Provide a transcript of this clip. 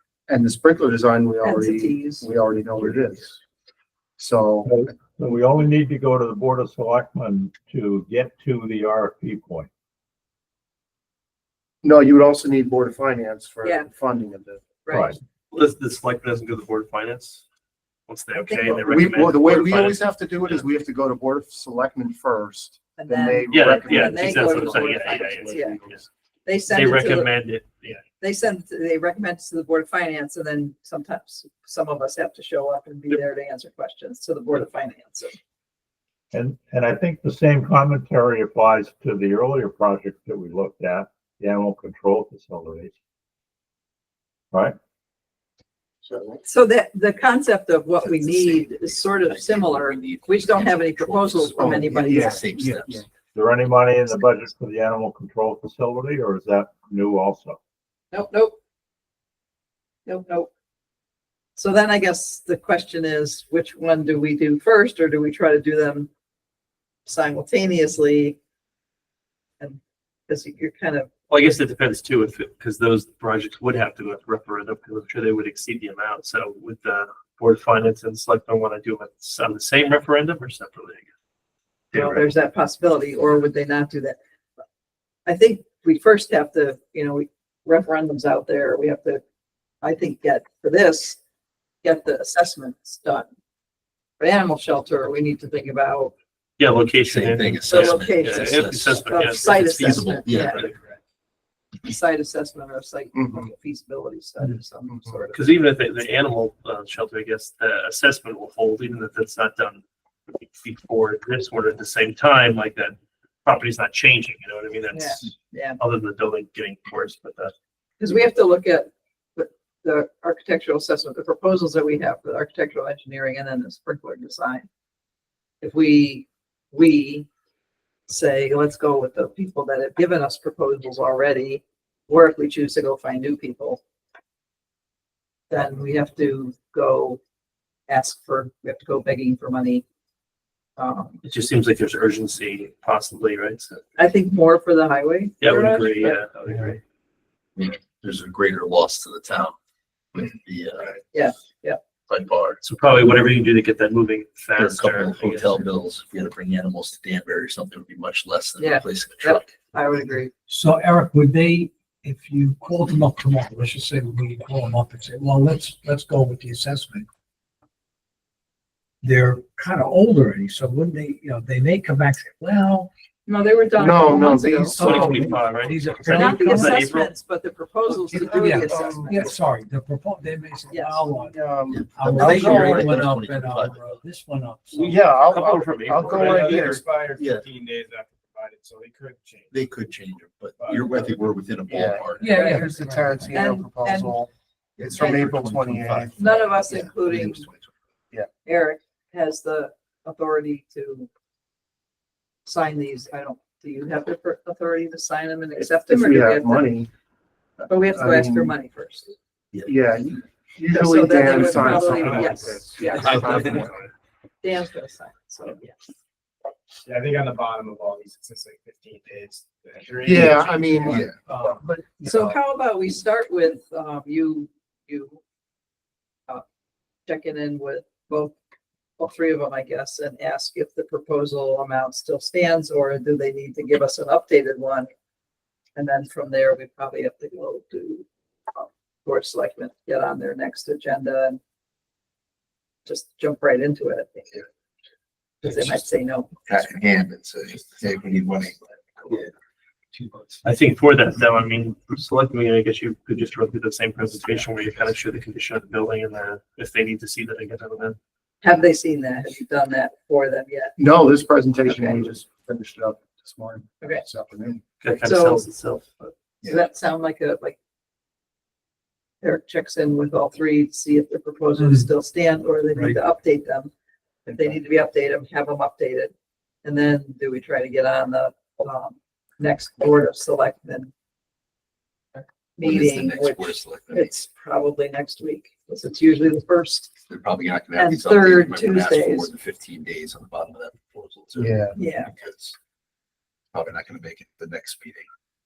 And the sprinkler design, we already, entities, we already know what it is. So, So we only need to go to the Board of Selectmen to get to the RFP point. no, you would also need Board of Finance for Yeah. funding of this. right? This, the selectmen doesn't go to the board of finance? Once they okay, and they We, recommend. well, the way Board of we Finance- always have to do it is we have to go to Board of Selectmen first, And then they then Yeah, recommend. yeah, And they exactly go what to I'm the saying, Board of yeah, yeah, Finance, yeah, yeah. yeah. they They send it to the, recommend it, yeah. they send, it to- they recommend it to the Board of Finance and then sometimes some of us have to show up and be there to answer questions to the Board of Finance. And, and I think the same commentary applies to the earlier project that we looked at, the animal control facilities. Right? So, So that, the concept of what we need is sort of similar. We just don't have any proposals Oh, from anybody yeah, yet. yeah, yeah. Is there any money in the budget for the animal control facility or is that new also? Nope, nope. Nope, nope. So then I guess the question is, which one do we do first, or do we try to do them simultaneously? And, because you're kind of, Well, I guess it depends too, if, because those projects would have to go to referendum, because I'm sure they would exceed the amount. So would the board of finance and selectmen want to do it on the same referendum or separately? I guess? Yeah, well, right. there's that possibility, or would they not do that? I think we first have to, you know, we referendums out there, we have to, I think, get, for this, get the assessments done. For animal shelter, we need to think about Yeah, location. Same and- thing, yeah, assessment. location. yeah, Assess- assessment, Of yeah, if site it's feasible. assessment, yeah. Right, correct. a site assessment or a site Mhm. feasibility study of some sort. Because even if the, the animal uh, shelter, I guess, the assessment will hold, even if that's not done before this one at the same time, like that property's not changing, you know what I mean? That's, Yeah, other than the building getting worse, but the, because we have to look at the- the architectural assessment, the proposals that we have for the architectural engineering and then the sprinkler design. If we, we say, let's go with the people that have given us proposals already, or if we choose to go find new people, then we have to go ask for, we have to go begging for money. Um, it just seems like there's urgency possibly, right? So, I think more for the highway. yeah, I would garage, agree, but- yeah, I would agree. There's a greater loss to the town with the, uh. Mm-hmm. Yeah, yeah. By bar, So probably whatever you can do to get that moving There are a couple faster. of I guess. hotel bills, if you had to bring animals to Danbury or something, it would be much less than Yeah. replacing a truck. I would agree. So Eric, would they, if you called them up tomorrow, let's just say we call them up and say, well, let's, let's go with the assessment. They're kind of old already, so wouldn't they, you know, they may come back, and say, well, No, they were done. a No, couple no, months ago. these- Oh, Twenty twenty-five, right? these are. So Not the April? assessments, but the proposals to do the Yeah, assessment. yeah, sorry, the proposal, they may say, Yes. well, Um, our Yeah. rate Yeah. went up and Yeah. our, uh, this went up. so- yeah, I'll, Couple I'll, from I'll April, go right? right They here. expired Yeah. fifteen days after provided, so they could change. They could change it, but you're, I think we're within a Yeah. ballpark. Yeah, yeah. Here's the And- Tarantino and- proposal. It's from and- April twenty-eighth. None of us, Yeah, I including think it was 22. Eric, has the authority to sign these. I don't, do you have the per- authority to sign them and accept If them? or we do have to- money. But we have to ask for Um, money first. Yeah, So usually then they Dan would signs probably- something like yes, this. yes. Signs something like Dan's gonna sign, so yes. Yeah, I think on the bottom of all these, it says like fifteen days. that. Yeah, I mean, Yeah. Uh, but So how about we start with, um, you, you uh, checking in with both, all three of them, I guess, and ask if the proposal amount still stands or do they need to give us an updated one? And then from there, we probably have to go to um, Board of Selectmen, get on their next agenda and just jump right into it. I think. Cause they might say no. Pat in hand and say, hey, we need money. I think for that though, I mean, select me, I guess you could just run through the same presentation where you kind of show the condition of the building and the, if they need to see that again, then. Have they seen that? Have you done that for them yet? No, this presentation, we Okay. just finished it up this morning. Okay. This afternoon. That kind So- of sells itself. but- Does that sound like a, like? Eric checks in with all three to see if the proposals still stand or they need to update them. If they need to be updated, have them updated. And then do we try to get on the, um, next board of selectmen? When is the Meeting, next Board of which Selectmen meeting? it's probably next week, because it's usually the first, They're probably not gonna have And these updated. third Remember, we asked for Tuesdays. More than fifteen days on the bottom of that proposal. too, Yeah, yeah. Because probably not gonna make it the next meeting.